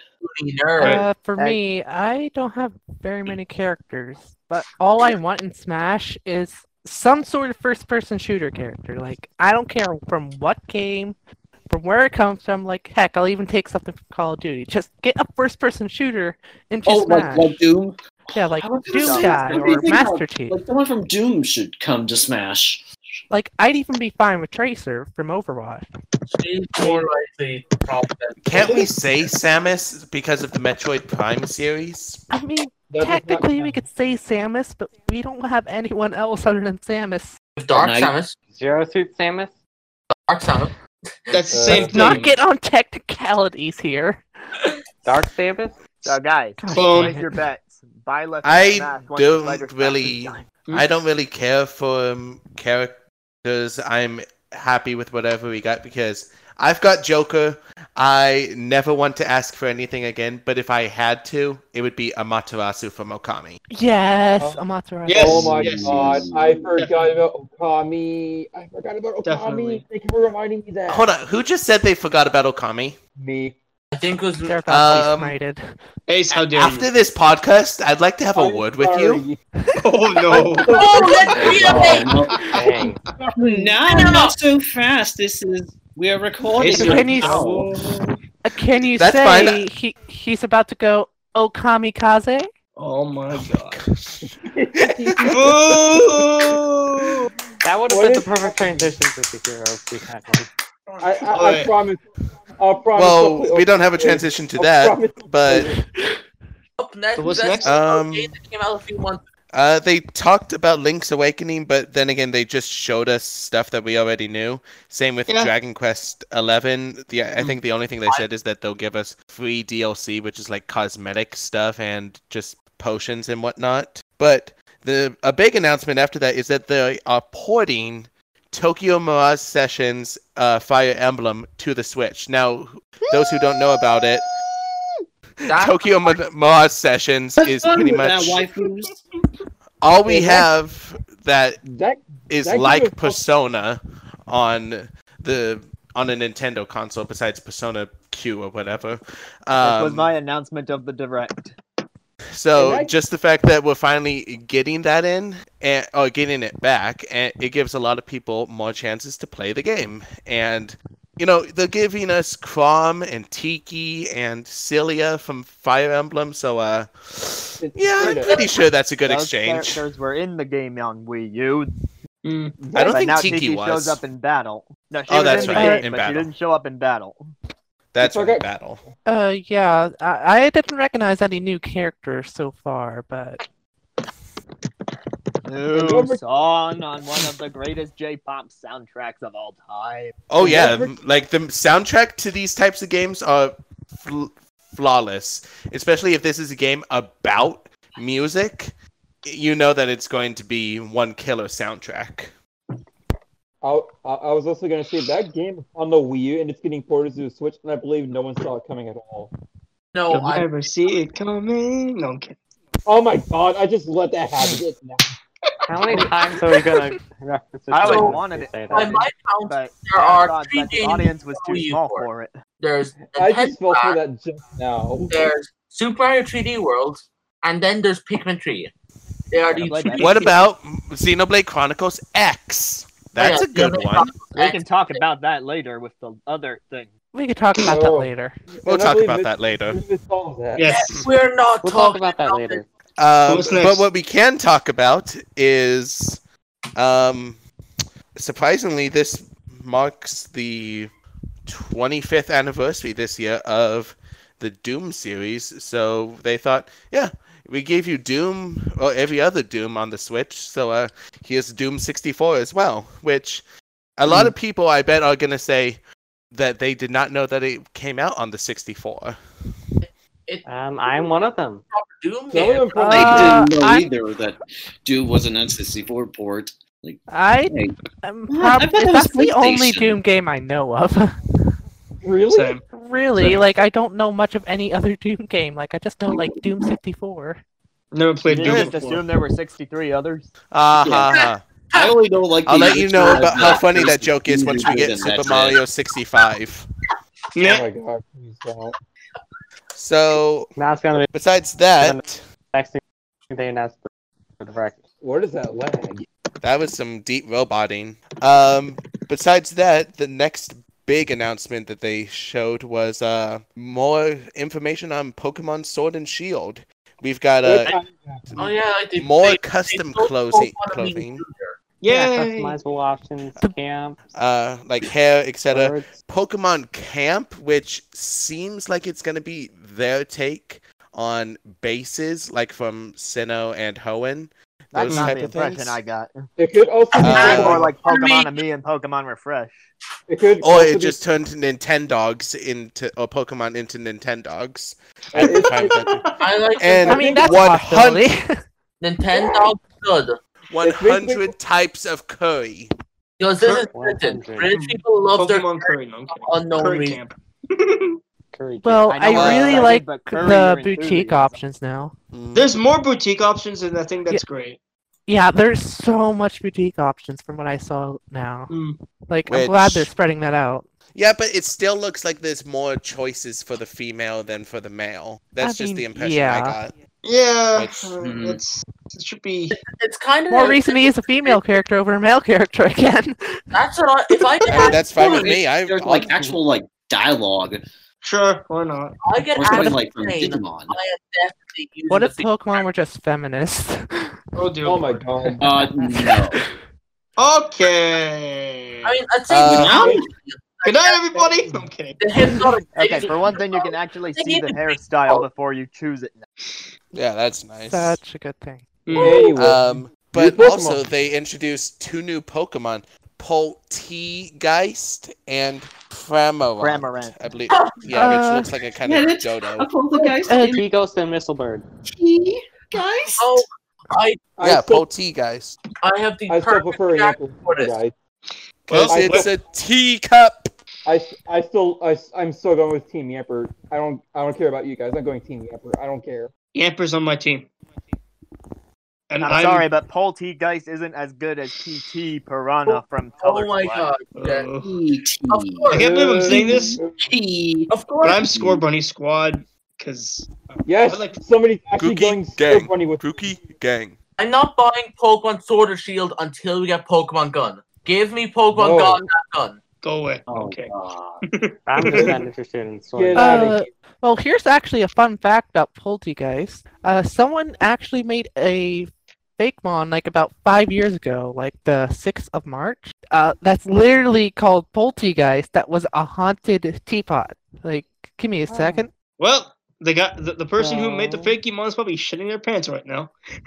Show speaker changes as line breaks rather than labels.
including nerd.
Uh, for
I-
me, I don't have very many characters, but all I want in Smash is some sort of first-person shooter character. Like I don't care from what game, from where it comes from. Like heck, I'll even take something from Call of Duty. Just get a first-person shooter into
Oh,
Smash.
like, like Doom.
yeah, like
I was gonna
Doom
say,
Guy
what do you
or
think about-
Master Chief.
Like someone from Doom should come to Smash.
Like I'd even be fine with Tracer from Overwatch.
She's more likely the problem.
Can't we say Samus because of the Metroid Prime series?
I mean,
That does not
technically we
count.
could say Samus, but we don't have anyone else other than Samus.
Dark
Night.
Samus.
Zero Suit Samus?
Dark Samus.
that's the
Uh,
same
Let's
thing.
Not get on technicalities here.
Dark Samus? Oh,
so guys,
God
Clone.
damn
place
it.
your bets. Buy less.
I
Smash, once
don't
Spider Smash is
really-
done.
I don't really care for um, characters. I'm happy with whatever we got because I've got Joker. I never want to ask for anything again, but if I had to, it would be Amaterasu from Okami.
Yes,
Oh.
Amaterasu.
Yes,
oh my
yes.
god! I forgot
Definitely.
about Okami. I forgot about Okami.
Definitely.
Thank you for reminding me that.
Hold on, who just said they forgot about Okami?
Me.
I think it was
They're about to
Um,
be smited.
Ace, how dare
After
you?
this podcast, I'd like to have a word with you.
Oh no!
Oh, let's be away!
Dang.
No, not so fast. This is we are recording.
It's
Can you-
now.
Uh, Can you
That's
say
fine.
he he's about to go Okami Kaze?
Oh my god!
Oh.
That would have
What
been
is-
the perfect transition to the heroes we had one.
I, I, I
Alright.
promise. I promise. I'll play
Well, we don't have a
Okami.
transition to
I
that,
promise I'll play
but
it.
Up next,
So what's
that's
next?
a
Um,
game that came out a few months
Uh, they talked about Link's Awakening, but then again, they just showed us stuff that we already knew. Same with
Yeah.
Dragon Quest Eleven. The I think the only thing they said is that they'll give us free DLC, which is like cosmetic stuff and just potions and whatnot. But the a big announcement after that is that they are porting Tokyo Mirage Sessions uh, Fire Emblem to the Switch. Now, those who don't know about it,
That-
Tokyo Mir- Mirage Sessions is pretty
That
much
waifus.
all we
Is that-
have that
That
is
That could have
like
fuck-
Persona on the on a Nintendo console besides Persona Q or whatever.
That was
Um,
my announcement of the direct.
so
and I-
just the fact that we're finally getting that in and or getting it back, and it gives a lot of people more chances to play the game. And you know they're giving us Crom and Tiki and Celia from Fire Emblem, so uh, yeah, I'm
Nintendo.
pretty sure that's a good
Those
exchange.
characters were in the game on Wii U.
I don't
but
think
now
Tiki was.
shows up in battle. No, she
Oh,
was
that's
in the
right,
game,
in
but
battle.
she didn't show up in battle.
That's
Okay.
right, battle.
Uh, yeah, I, I didn't recognize any new characters so far, but
New
Remember-
song on one of the greatest J-pop soundtracks of all time.
Oh
And
yeah,
that's
m- like the soundtrack to these types of games are fl- flawless, especially if this is a game about music. You know that it's going to be one killer soundtrack.
I, I I was also gonna say that game on the Wii U and it's getting ported to the Switch, and I believe no one saw it coming at all.
No,
You'll
I,
never see it coming. No, I'm kidding.
Oh my god! I just let that happen. It's now.
How many times are we gonna reference this?
I always
to
wanted it.
say
by
that?
my count,
But
there
I
are
thought
three
that the
games.
audience was too
Wii U
small
for it.
for it.
There's
I
Nintendo
just fell for
Rock,
that just now.
there's Super Mario 3D World, and then there's Pikmin 3. They are
Gotta
the
play
three
that.
What
games-
about Xenoblade Chronicles X? That's a
Oh, Yeah,
good
Xenoblade
one.
We can talk about that later with the other thing.
we could talk about that
Oh.
later.
We'll
And I
talk
believe
about
Mitch-
that later.
Mitch saw that.
Yes.
We're not
We'll talk
talking
about that later.
Um,
What's
but
next?
what we can talk about is, um, surprisingly, this marks the 25th anniversary this year of the Doom series. So they thought, yeah, we gave you Doom or every other Doom on the Switch, so uh, here's Doom 64 as well. Which a
Hmm.
lot of people, I bet, are gonna say that they did not know that it came out on the 64.
Um, I'm one of them.
Doom
Some of
games.
them
Uh,
probably
They didn't know
I'm-
either that Doom was an N64 port. Like,
I
hey,
am
What? I
prob-
thought that was
that's the only
PlayStation.
Doom game I know of.
really.
Same.
Really,
Yeah.
like I don't know much of any other Doom game. Like I just know like Doom 64.
Never played
you
Doom
just
before.
assume there were 63 others.
Ah
Yeah.
ha ha.
Uh-huh. I only know like.
I'll
the
let you
original,
know about how
like,
funny that
first
joke is
Doom
once we get
and
Super
that's it.
Mario 65.
Oh
Yeah.
my god! Please don't.
So,
Now it's gonna be
besides that,
next thing they announced for the record.
Where does that lag?
that was some deep roboting. Um, besides that, the next big announcement that they showed was uh, more information on Pokemon Sword and Shield. We've got uh,
Oh yeah, like they,
more
they-
custom
sold
clothing,
Pokemon Mini
clothing
Junior.
Yay.
Customizable options, camp,
uh, like hair, etc.
birds.
Pokemon Camp, which seems like it's going to be their take on bases, like from Sinnoh and Hoenn.
That's
Those
not
type
the
of
impression
things.
I got.
It could also be
Uh,
more
Or
like
for me-
Pokemon and me and Pokemon Refresh.
it could
Or
also
it
be-
just turned Nintendogs into, or Pokemon into Nintendogs. At the
it-
time that-
I like
And
I mean, that's a
100
possibility.
Nintendo good.
100 types of curry.
Because this is
Current
Britain.
100.
British people love their
Pokemon Curry. No, I'm kidding.
unknown
Curry
reason.
Camp.
Curry.
well,
I
I,
know what
you
really
said,
like
but curry
the
or
boutique
enthusiasm.
options now.
Mm.
There's more boutique options, and I think that's great.
Yeah, there's so much boutique options from what I saw now.
Mm.
Like I'm glad they're
Which-
spreading that out.
Yeah, but it still looks like there's more choices for the female than for the male. That's just
mean,
the impression I
yeah.
got.
Yeah.
That's-
uh,
mm-hmm.
Mhm.
That's it should be.
It's kind of
More recently, is a female character over a male character again.
That's what I, if I get
I mean,
asked,
Uh, that's fine with
Well,
me. I
There's
I'll-
like actual like dialogue
Sure, why not?
I get
or
asked
something
to
like from
plane.
Digimon.
I am definitely using
What
the
if
thing.
Pokemon were just feminists?
Oh dear.
Oh my
lord.
god!
Uh, no.
Okay.
I mean, I'd say with
Uh,
Digimon,
Good night, everybody. No, I'm kidding.
the hypnotic
Okay,
laser-
for one thing, you can actually
They
see
need
the
to
hairstyle before you choose it.
yeah, that's nice.
Such a good thing.
Mm-hmm.
Anyway,
Um, but
Pokemon.
also they introduced two new Pokemon, Poltegeist and Cramorant.
Cramorant.
I believe.
Oh,
Yeah, which
uh,
looks like a kind
yeah,
of
that's-
dodo.
Poltergeist
Uh,
and Ghost and Mistlebird.
Gee, guys.
Oh, I
I
Yeah,
still,
Poltegeist.
I have the
I still
perfect
prefer
reaction
Yankel
for this.
guys.
Because
I-
it's a teacup.
I, I still I, I'm still going with Team Yamper. I don't I don't care about you guys. I'm going Team Yamper. I don't care.
Yamper's on my team. And
I'm, sorry, but Paul T. Geist isn't as good as PT Piranha from Color
Oh my
Squad.
god.
Uh,
yeah. E
E.T.
Of
I
course.
can't believe I'm saying this,
E.T.
Of
but
course.
I'm Score Bunny Squad because
Yes,
Like-
somebody's actually
Gookie
going so
gang.
funny with
Pookie gang.
I'm not buying Pokemon Sword or Shield until we get Pokemon Gun. Give me Pokemon
No.
Gun, not Gun.
go away.
Oh,
okay.
God.
I'm just not interested in Sword.
Get
and
outta
Uh, well, here's actually a fun fact about Poltergeist. Uh, someone actually made a fake mon like about five years ago, like the sixth of March. Uh, that's literally called Poltergeist. That was a haunted teapot. Like, give me a second.
Well, they got the, the person who made the
No.
fake Emon's probably shitting their pants right now.